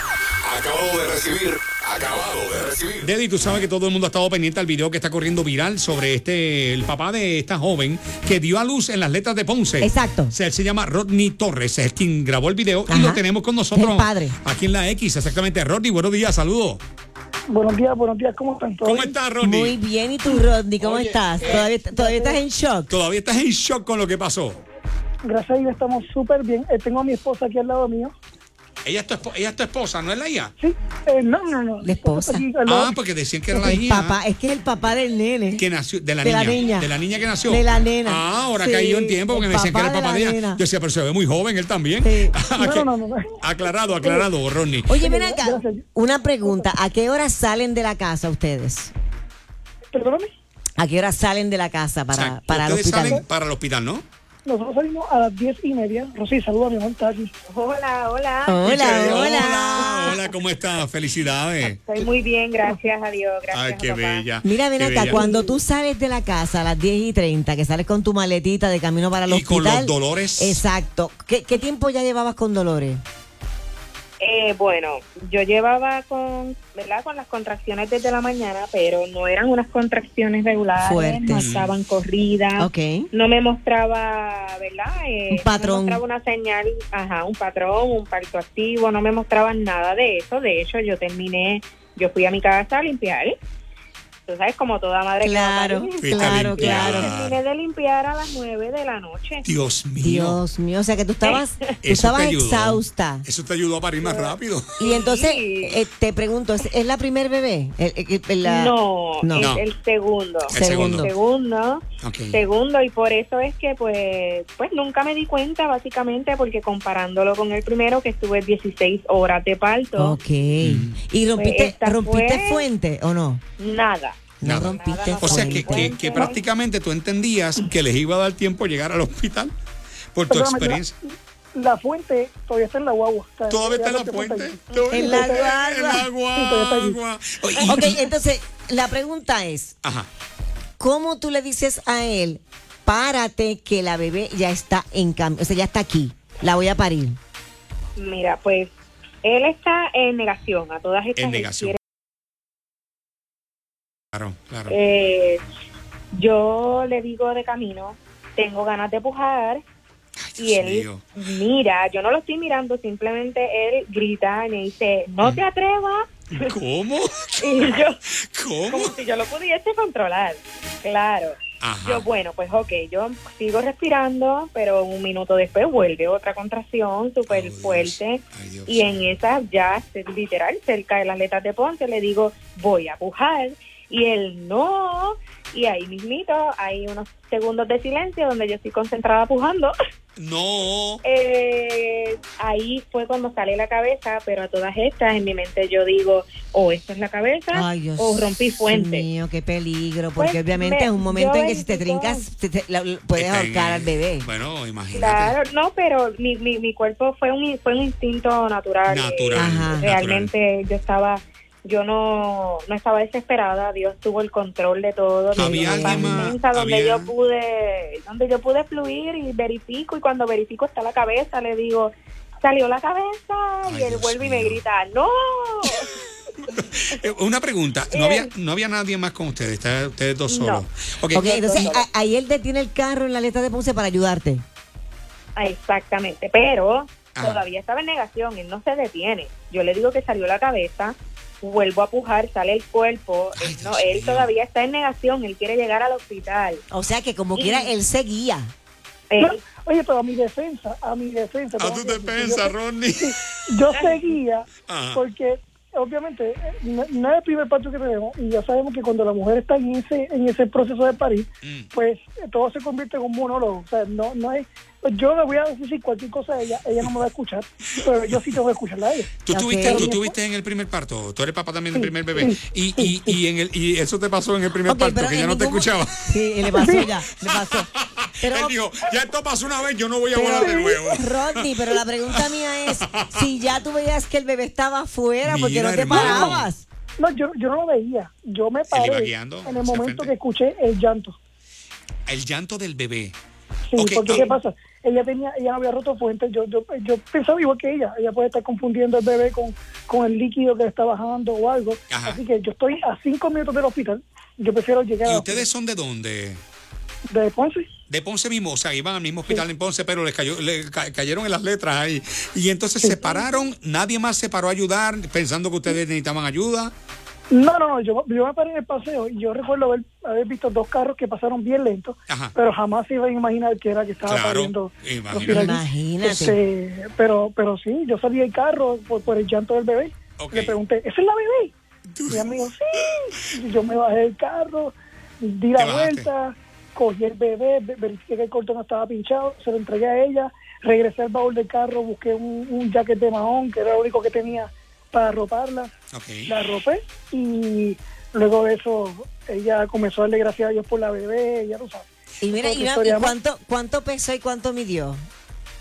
Acabado de recibir, acabado de recibir. Deddy, tú sabes que todo el mundo ha estado pendiente al video que está corriendo viral sobre este el papá de esta joven que dio a luz en las letras de Ponce. Exacto. Se, él se llama Rodney Torres, es quien grabó el video y Ajá. lo tenemos con nosotros. El padre. Aquí en la X, exactamente. Rodney, buenos días, saludos. Buenos días, buenos días, ¿cómo están todos? ¿Cómo estás, Rodney? Muy bien, ¿y tú, Rodney? ¿Cómo estás? eh, ¿Todavía, ¿Todavía estás en shock? Todavía estás en shock con lo que pasó. Gracias a Dios estamos súper bien. Eh, tengo a mi esposa aquí al lado mío. Ella es tu, esp- ella es tu esposa, ¿no es la hija? Sí, eh, no, no, no. La esposa. Aquí al lado. Ah, porque decían que era la El hija. papá, es que es el papá del nene. que nació de la, De niña, la niña. de la niña que nació De la nena. ah ahora Sí, caí yo en tiempo porque el me decían que era papá papá de de la ella nena. yo decía pero se ve muy joven él también Sí. Ok. No, no, no, no. aclarado aclarado Ronnie Oye, ven acá. Gracias. Una pregunta. ¿A qué hora salen de la casa ustedes? Perdóname. ¿A qué hora salen de la casa O para, sea, para el ustedes hospital? salen para el hospital no Nosotros salimos a las diez y media. Rosy, saluda a mi amor, está aquí. Hola, hola. Hola, Michelle, hola. hola cómo estás felicidades Estoy muy bien, gracias a Dios. Gracias ay qué papá. bella Mira, ven qué acá, bella. cuando tú sales de la casa a las 10 y 30, que sales con tu maletita de camino para el Y con hospital. los dolores. Exacto. ¿Qué, qué tiempo ya llevabas con dolores? Eh, bueno, yo llevaba con, ¿verdad? con las contracciones desde la mañana, pero no eran unas contracciones regulares, no Fuertes. estaban corridas, Ok. no me mostraba, ¿verdad? Eh, Un no me patrón. mostraba una señal, ajá, un patrón, un parto activo, no me mostraban nada de eso. De hecho, yo terminé, yo fui a mi casa a limpiar. Tú sabes, como toda madre que va a Claro, parir. Fuiste a claro, limpiar. claro. Terminé de limpiar a las 9 de la noche. Dios mío Dios mío, o sea que tú estabas, tú eso estabas te ayudó. exhausta. eso te ayudó a parir más rápido Y entonces, Sí. eh, te pregunto, ¿es, es la primer bebé? El- el- el- la- No, No. es No. el segundo. El segundo. Segundo, Ok. segundo, y por eso es que pues, pues nunca me di cuenta básicamente porque comparándolo con el primero que estuve 16 horas de parto, Ok. Mm. ¿Y Pues rompiste, esta rompiste fue- fuente o no? nada. No Nada. rompiste Nada, O sea fuente. que, que- que prácticamente tú entendías que les iba a dar tiempo llegar al hospital por tu Perdóname, experiencia. La, la fuente todavía está en la guagua. O sea, Todavía está en la ya se puente. ahí. En la guagua. En la guagua. Oye, y- Ok, eh. entonces, la pregunta es, Ajá. ¿cómo tú le dices a él, párate que la bebé ya está en cambio, o sea, ya está aquí, la voy a parir? Mira, pues él está en negación a todas estas En negación. Claro, claro. Eh, yo le digo de camino, tengo ganas de pujar. Dios Y él mío. mira, yo no lo estoy mirando, simplemente él grita y me dice, no Mm. te atrevas. ¿Cómo? Y yo, como ¿Cómo? si yo lo pudiese controlar. Claro. Ajá. Yo, bueno, pues ok, yo sigo respirando, pero un minuto después vuelve otra contracción Ay, súper Oh, Dios. fuerte. Ay, Dios. Y en esa ya, se- literal, cerca de las letras de Ponce, le digo, voy a pujar. Y él, no. Y ahí mismito hay unos segundos de silencio donde yo estoy concentrada pujando. No. Eh, ahí fue cuando sale la cabeza, pero a todas estas en mi mente yo digo, o esto es la cabeza, Ay, Dios Ah, o rompí fuente. mío, qué peligro, porque Pues, obviamente me- es un momento yo en que si te verifico- trincas, te- te- la- puedes Está en- ahorcar al bebé. Bueno, imagínate. Claro, no, pero mi, mi, mi cuerpo fue un fue un instinto natural. eh, Natural. Ajá. natural. Realmente yo estaba yo no no estaba desesperada, Dios tuvo el control de todo, de Había mi alguien más, panza, donde había- yo pude donde yo pude fluir y verifico y cuando verifico está la cabeza, le digo, salió la cabeza Ay, y él Dios vuelve y me mío. grita, "No." Eh, Una pregunta. No había, no había nadie más con ustedes. Estaban ustedes dos solos. No. Ok. Ok, entonces a- ahí él detiene el carro en la letra de Ponce para ayudarte. Ah, Exactamente, pero Ajá. todavía estaba en negación, él no se detiene. Yo le digo que salió la cabeza, vuelvo a pujar, sale el cuerpo, Ay, él, Dios no, él mío. todavía está en negación, él quiere llegar al hospital. O sea que como quiera, él seguía. Él- No, oye, pero a mi defensa, a mi defensa. A tengo tu que decir, defensa, yo- Ronnie. Yo seguía Ajá. porque obviamente eh, no, no es el primer parto que tenemos y ya sabemos que cuando la mujer está en ese, en ese proceso de parir, Mm. pues eh, todo se convierte en un monólogo. O sea, no, no es, yo le voy a decir cualquier cosa a ella, ella no me va a escuchar, pero yo sí tengo que escucharla a ella. Tú Ok. estuviste, tú estuviste en el primer parto, tú eres papá también del primer bebé. Y, y, y, en el, y eso te pasó en el primer Ok, parto, que en ya no te ningún mo- escuchaba. Sí, le pasó ya, le pasó. Pero, Él dijo, ya esto pasó una vez, yo no voy a pero- volar de nuevo. Rodney, pero la pregunta mía es, si ya tú veías que el bebé estaba afuera, porque Mira, no te hermano. parabas? No, yo, yo no lo veía, yo me iba paré guiando en hacia el el momento frente. que escuché el llanto. El llanto del bebé. Sí, Ok, porque ah. ¿qué pasa? ella tenía, ella no había roto fuentes, yo, yo, yo pensaba igual que ella, ella puede estar confundiendo el bebé con, con el líquido que le está bajando o algo, Ajá. así que yo estoy a cinco minutos del hospital, yo prefiero llegar ¿Y a- ustedes son de dónde? de Ponce, De Ponce mismo, o sea, iban al mismo hospital en Ponce, pero les cayó, le ca- cayeron en las letras ahí. Y entonces se pararon, nadie más se paró a ayudar, pensando que ustedes necesitaban ayuda. no, no, no, yo, yo me paré en el paseo y yo recuerdo haber, haber visto dos carros que pasaron bien lentos, Ajá. pero jamás se iba a imaginar que era que estaba Claro, pariendo imagínate. Imagínate. Este, pero, pero sí, yo salí del carro por, por el llanto del bebé. Ok. Le pregunté, ¿esa es la bebé? Y ella me dijo, sí. Y yo me bajé del carro, di Te la bajaste. vuelta, cogí el bebé, ve- verifiqué que el corto no estaba pinchado, se lo entregué a ella, regresé al baúl del carro, busqué un, un jacket de mahón, que era lo único que tenía para arroparla. Ok. La arropé y luego de eso ella comenzó a darle gracias a Dios por la bebé, ya lo sabes. Y mira, Otra y, una- historia y más. cuánto, cuánto pesó y cuánto midió?